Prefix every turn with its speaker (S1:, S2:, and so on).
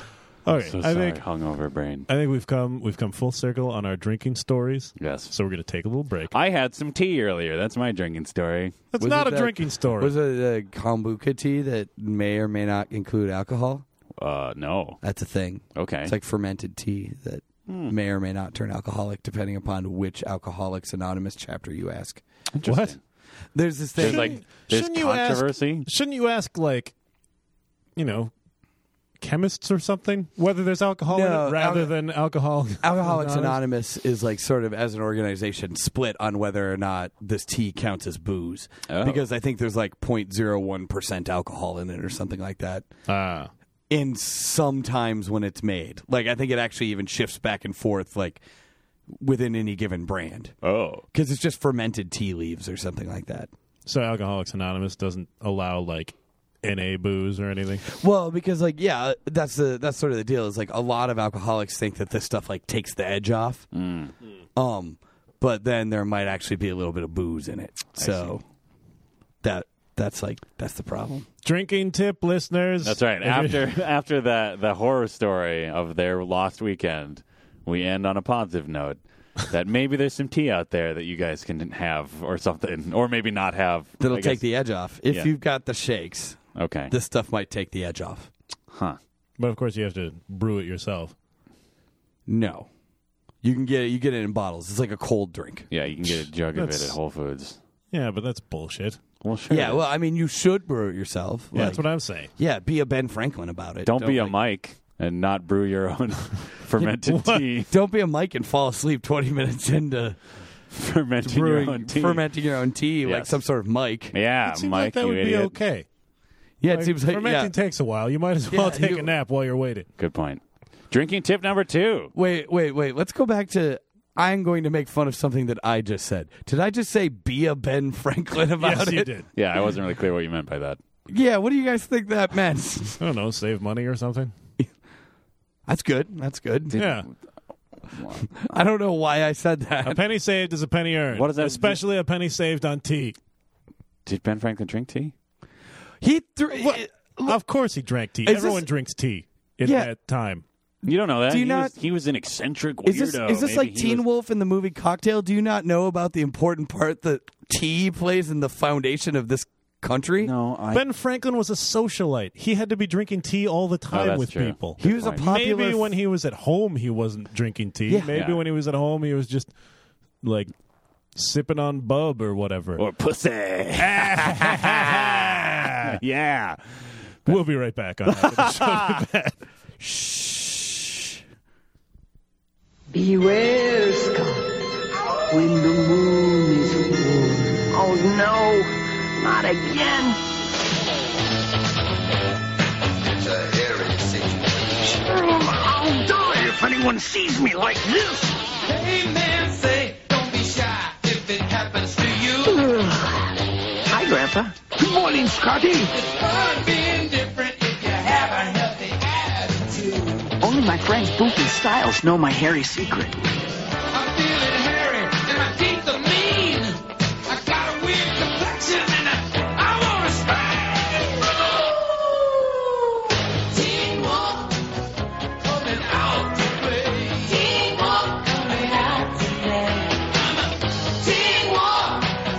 S1: Okay,
S2: So
S1: I
S2: sorry.
S1: think
S2: Hungover brain.
S1: I think we've come we've come full circle on our drinking stories.
S2: Yes.
S1: So we're gonna take a little break.
S2: I had some tea earlier. That's my drinking story.
S1: That's
S3: Was it
S1: not a
S3: that-
S1: drinking story.
S3: Was it a kombucha tea that may or may not include alcohol?
S2: Uh, no.
S3: That's a thing.
S2: Okay. Hmm.
S3: It's like fermented tea that may or may not turn alcoholic, depending upon which Alcoholics Anonymous chapter you ask.
S1: what?
S3: There's this thing.
S2: there's like there's
S1: Shouldn't you ask-
S2: controversy.
S1: Shouldn't you ask like, you know, chemists or something whether there's alcohol in
S3: No,
S1: it rather
S3: alco-
S1: than alcohol?
S3: Alcoholics Anonymous is like sort of as an organization split on whether or not this tea counts as booze
S2: Oh.
S3: because I think there's like 0.01% alcohol in it or something like that.
S1: Ah.
S3: in sometimes when it's made. Like I think it actually even shifts back and forth like within any given brand
S2: Oh.
S3: because it's just fermented tea leaves or something like that.
S1: So Alcoholics Anonymous doesn't allow like NA booze or anything.
S3: Well, because like yeah, that's the that's sort of the deal. Is like a lot of alcoholics think that this stuff like takes the edge off.
S2: Mm.
S3: Um, but then there might actually be a little bit of booze in it. So that that's like that's the problem.
S1: Drinking tip, listeners.
S2: That's right. After after the the horror story of their lost weekend, we end on a positive note that maybe there's some tea out there that you guys can have or something, or maybe not have.
S3: That'll
S2: I
S3: take
S2: guess.
S3: the edge off. If
S2: Yeah.
S3: you've got the shakes,
S2: okay.
S3: this stuff might take the edge off.
S2: huh.
S1: But of course, you have to brew it yourself.
S3: No. You can get it, you get it in bottles. It's like a cold drink.
S2: Yeah, you can get a jug of it
S1: That's-
S2: at Whole Foods.
S1: Yeah, but that's bullshit.
S2: Well, sure.
S3: Yeah, well, I mean, you should brew it yourself.
S1: Yeah, that's what I'm saying.
S3: yeah, be a Ben Franklin about it.
S2: don't, be a
S3: like-
S2: Mike and not brew your own fermented tea.
S3: Don't be a Mike and fall asleep 20 minutes into
S2: Fermenting
S3: brewing,
S2: your own tea.
S3: fermenting your own tea like
S2: Yes.
S3: some sort of Mike. Yeah,
S2: yeah,
S1: It seems
S2: Ah, Mike,
S1: like that
S2: you
S1: would
S2: idiot.
S1: be okay.
S3: it seems like
S1: fermenting
S3: yeah.
S1: takes a while. You might as well
S3: Yeah,
S1: take
S3: you-
S1: a nap while you're waiting.
S2: Good point. Drinking tip number two.
S3: Wait, wait, wait. Let's go back to I'm going to make fun of something that I just said. Did I just say be a Ben Franklin about
S1: yes,
S3: it?
S1: you did.
S2: Yeah, I wasn't really clear what you meant by that.
S3: Yeah, what do you guys think that meant?
S1: I don't know, save money or something.
S3: That's good. That's good.
S1: Yeah,
S3: I don't know why I said that.
S1: a penny saved is a penny earned.
S2: What does that-
S1: Especially a penny saved on tea.
S2: Did Ben Franklin drink tea?
S3: He threw.
S1: Of course, he drank tea.
S3: Is
S1: Everyone
S3: this-
S1: drinks tea in
S3: Yeah.
S1: that time.
S2: You don't know that.
S3: Do you
S2: he,
S3: not-
S2: was, he was an eccentric weirdo.
S3: Is this is this like
S2: Maybe he
S3: Teen
S2: was-
S3: Wolf in the movie Cocktail? Do you not know about the important part that tea plays in the foundation of this country?
S2: No, I.
S1: Ben Franklin was a socialite. He had to be drinking tea all the time
S2: that's
S1: with
S2: true.
S1: people.
S3: he was a
S2: point.
S3: popular.
S1: Maybe when he was at home, he wasn't drinking tea.
S3: Yeah.
S1: Maybe
S2: Yeah.
S1: when he was at home, he was just like sipping on bub or whatever.
S2: or pussy. yeah.
S1: we'll be right back on after the show.
S4: Beware, Scott, when the moon is full. Oh no, not again.
S5: It's a hairy situation.
S4: I'll die if anyone sees me like this.
S6: Hey man, say, don't be shy if it happens to you.
S4: Hi, Grandpa. Good morning, Scotty.
S6: It's fun being different if you have a healthy attitude.
S4: Only my friends Boop and Styles know my hairy secret.
S6: I'm feeling hairy and my teeth are mean. I got a weird complexion and I, I wanna spray. Teen Wolf coming out to play.